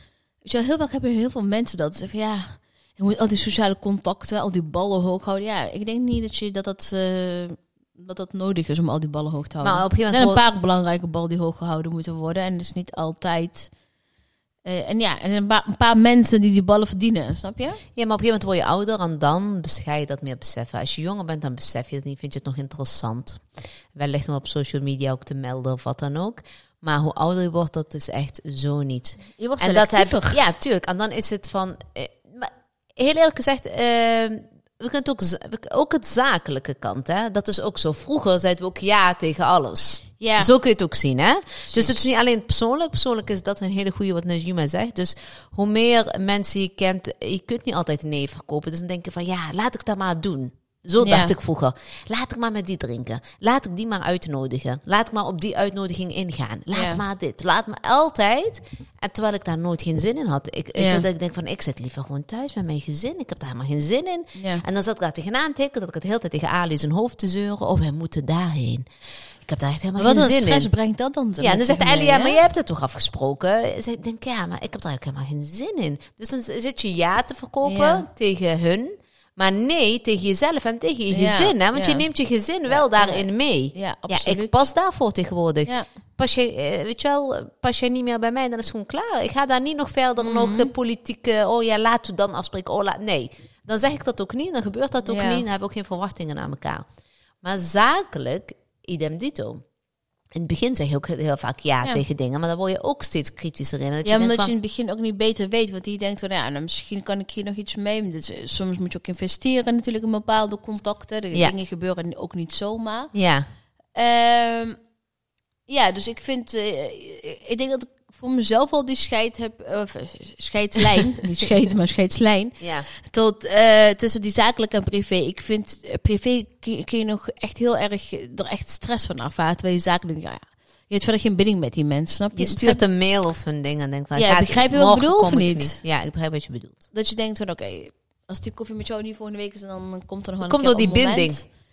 Weet je wel, heel vaak hebben heel veel mensen dat. Ze Zeggen, van, ja, je moet al die sociale contacten, al die ballen hoog houden. Ja, ik denk niet dat je dat, dat, eh, dat, dat nodig is om al die ballen hoog te houden. Maar op een Er gegeven zijn een moment... paar belangrijke ballen die hoog gehouden moeten worden. En dus niet altijd. eh, en ja, en een, paar- een paar mensen die die ballen verdienen, snap je? Ja, maar op een gegeven moment word je ouder en dan ga je dat meer beseffen. Als je jonger bent, dan besef je dat niet, vind je het nog interessant. Wellicht om op social media ook te melden of wat dan ook. Maar hoe ouder je wordt, dat is echt zo niet. Je wordt En dat heb selectiever. Ja, tuurlijk. En dan is het van... eh, maar heel eerlijk gezegd, eh, we kunnen het ook, z- we- ook het zakelijke kant, hè. Dat is ook zo. Vroeger zeiden we ook ja tegen alles. Ja. Zo kun je het ook zien, hè? Dus het is niet alleen persoonlijk. Persoonlijk is dat een hele goede wat Najima zegt. Dus hoe meer mensen je kent, je kunt niet altijd nee verkopen. Dus dan denk je van, ja, laat ik dat maar doen. Zo Ja. dacht ik vroeger. Laat ik maar met die drinken. Laat ik die maar uitnodigen. Laat ik maar op die uitnodiging ingaan. Laat Ja. maar dit. Laat me altijd. En terwijl ik daar nooit geen zin in had. Ik, weet je, Ja. dat ik denk van, ik zit liever gewoon thuis met mijn gezin. Ik heb daar helemaal geen zin in. Ja. En dan zat ik daar tegenaan te tikken. Dat ik het de hele tijd tegen Ali zijn hoofd te zeuren. Oh, wij moeten daarheen. Ik heb daar echt helemaal Maar wat geen een zin in. stress brengt dat dan? Ja, en dan zegt tegen Ellie, mij, ja, hè? maar je hebt het toch afgesproken? Ze denkt, ja, maar ik heb daar eigenlijk helemaal geen zin in. Dus dan z- zit je ja te verkopen Ja. tegen hun, maar nee tegen jezelf en tegen je Ja, gezin. Hè? Want ja. je neemt je gezin wel daarin mee. Ja, Ja, absoluut. ik pas daarvoor tegenwoordig. Ja. Pas je, eh, weet je wel, eh, pas je niet meer bij mij, dan is het gewoon klaar. Ik ga daar niet nog verder Mhm. nog eh, politieke, oh ja, laten we dan afspreken. Oh, laat, nee, dan zeg ik dat ook niet, dan gebeurt dat ook Ja. niet, dan hebben we ook geen verwachtingen aan elkaar. Maar zakelijk, idem dito. In het begin zeg je ook heel vaak ja, Ja. tegen dingen, maar dan word je ook steeds kritischer in. Dat Ja, omdat je denkt je in van, het begin ook niet beter weet. Want die denkt van, ja, nou, misschien kan ik hier nog iets mee. Dus, eh, soms moet je ook investeren natuurlijk in bepaalde contacten. De Ja. Dingen gebeuren ook niet zomaar. ja, Ehm, ja, dus ik vind... eh, ik denk dat ik voor mezelf al die scheid heb... Of, eh, scheidslijn. niet scheid, maar scheidslijn. ja, Tot, eh, tussen die zakelijke en privé. Ik vind eh, privé kun, kun je nog echt heel erg... eh, Er echt stress van ervaren. Terwijl je zakelijk... Ja, je hebt verder geen binding met die mensen, snap je? je stuurt een mail of een ding en denkt van, Ja, gaat- begrijp je wat ik morgen bedoel of kom ik niet? Ja, ik begrijp wat je bedoelt. Dat je denkt van oké, als die koffie met jou niet volgende week is, dan komt er nog wel Komt een keer een door die moment. binding.